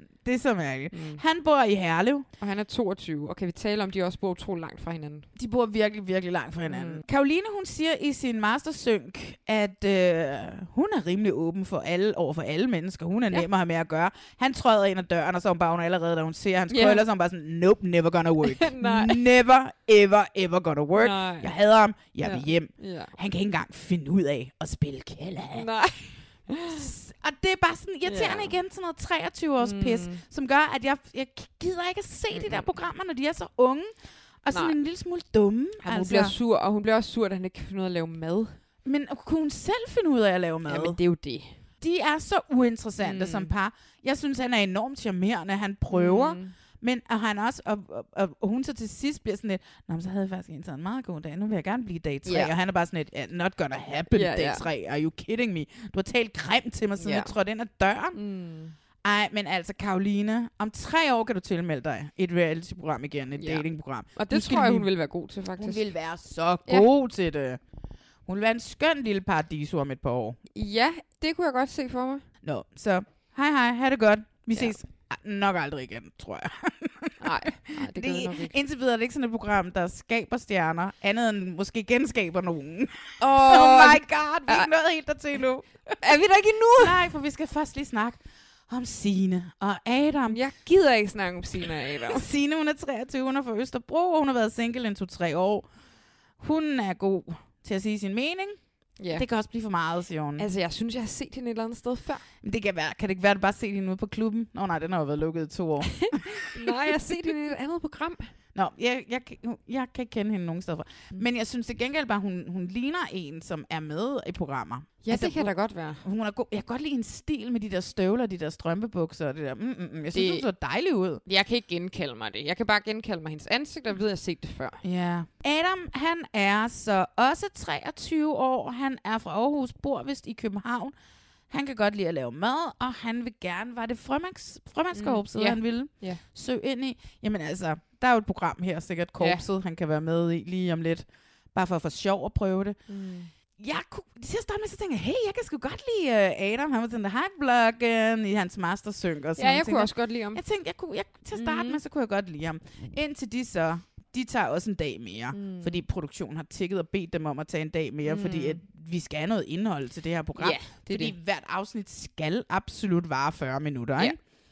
Det er så mærkeligt. Mm. Han bor i Herlev. Og han er 22, og kan vi tale om, at de også bor utrolig langt fra hinanden? de bor virkelig, virkelig langt fra hinanden. Mm. Mm. Karoline, hun siger i sin mastersynk, at øh, hun er rimelig åben for alle, over for alle mennesker. Hun er Ja. ja. nem at have med at gøre. Han træder ind ad døren, og så er hun bare hun er allerede, da hun ser hans Ja. yeah. krøller, så er hun bare sådan, nope, never gonna work. Nej. Never, ever, ever gonna work. Nej. Jeg hader ham. Jeg Ja. vil hjem. Ja. Han kan ikke engang finde ud af at spille kælder. Nej. Og det er bare sådan irriterende Ja. yeah. igen, sådan noget 23-års pis, Mm. som gør, at jeg, jeg gider ikke at se mm. de der programmer, når de er så unge. Og sådan Nej. Nej. en lille smule dumme. altså. Jamen, hun bliver sur, og hun bliver også sur, at han ikke kan finde ud af at lave mad. Men kunne hun selv finde ud af at lave mad? Jamen, det er jo det. De er så uinteressante Mm. mm. som par. Jeg synes, han er enormt charmerende. Han prøver. Mm. Men og han også, og, og, og, og, hun så til sidst bliver sådan lidt, Nå, men så havde jeg faktisk en sådan meget god dag. Nu vil jeg gerne blive dag 3. Ja. Yeah. Og han er bare sådan lidt, "Yeah, not gonna happen Ja, yeah, ja. dag 3. Are you kidding me? Du har talt grimt til mig, siden Ja. yeah. jeg trådte ind ad døren. Mm. Ej, men altså Karoline, om tre år kan du tilmelde dig et reality-program igen, et Ja. datingprogram. Og Nu det skal tror jeg, vi- hun vil være god til, faktisk. Hun vil være så Ja. god ja. til det. Hun vil være en skøn lille paradiso om et par år. Ja, det kunne jeg godt se for mig. Nå, så hej hej, ha' det godt. Vi Ja. ja. ses ah, nok aldrig igen, tror jeg. Nej, nej det, det gør vi nok ikke. Indtil videre er det ikke sådan et program, der skaber stjerner, andet end måske genskaber nogen. Åh, Ah. Oh, oh my god, vi er Ja. ikke nået helt dertil endnu. er vi der ikke endnu? Nej, for vi skal først lige snakke om Sine og Adam. Jeg gider ikke snakke om Sina og Adam. Sine, hun er 23, hun er fra Østerbro, og hun har været single en 2-3 år. Hun er god til at sige sin mening. ja. Det kan også blive for meget, siger hun. Altså, jeg synes, jeg har set hende et eller andet sted før. Men det kan, være, kan det ikke være, at du bare set hende ude på klubben? Nå nej, den har jo været lukket i to år. Nej, jeg har set hende i et andet program. Nå, jeg, jeg, kan- jeg kan ikke kende hende nogen steder fra. Mm. Men jeg synes til gengæld bare, hun, hun ligner en, som er med i programmer. Ja, altså, det kan hun, da godt være. Hun er god. Jeg kan godt lide hendes stil med de der støvler, de der strømpebukser og det der. Mm, mm, mm. Jeg synes, Det- det... hun så dejlig ud. Jeg kan ikke genkalde mig det. Jeg kan bare genkalde mig hendes ansigt, og jeg ved, at jeg har set det før. Ja. Adam, han er så også 23 år. Han er fra Aarhus, bor vist i København. Han kan godt lide at lave mad, og han vil gerne, var det frømands, frømandskorpset, Mm, ja. han ville Ja. søge ind i? Jamen altså, der er jo et program her, sikkert korpset, ja. han kan være med i lige om lidt, bare for at få sjov at prøve det. Mm. Jeg kunne, til at starte med, så tænkte jeg, hey, jeg kan sgu godt lide øh, Adam, han var sådan der high-blocken i hans mastersynk og sådan Ja, nogle jeg ting kunne der. også godt lide ham. Jeg tænkte, jeg kunne, jeg, til at starte mm. med, så kunne jeg godt lide ham. Indtil de så, de tager også en dag mere, Mm. mm. fordi produktionen har tækket og bedt dem om at tage en dag mere, mm. fordi Mm. at vi skal have noget indhold til det her program. Ja, det er fordi det. hvert afsnit skal absolut vare 40 minutter, Ja. ikke?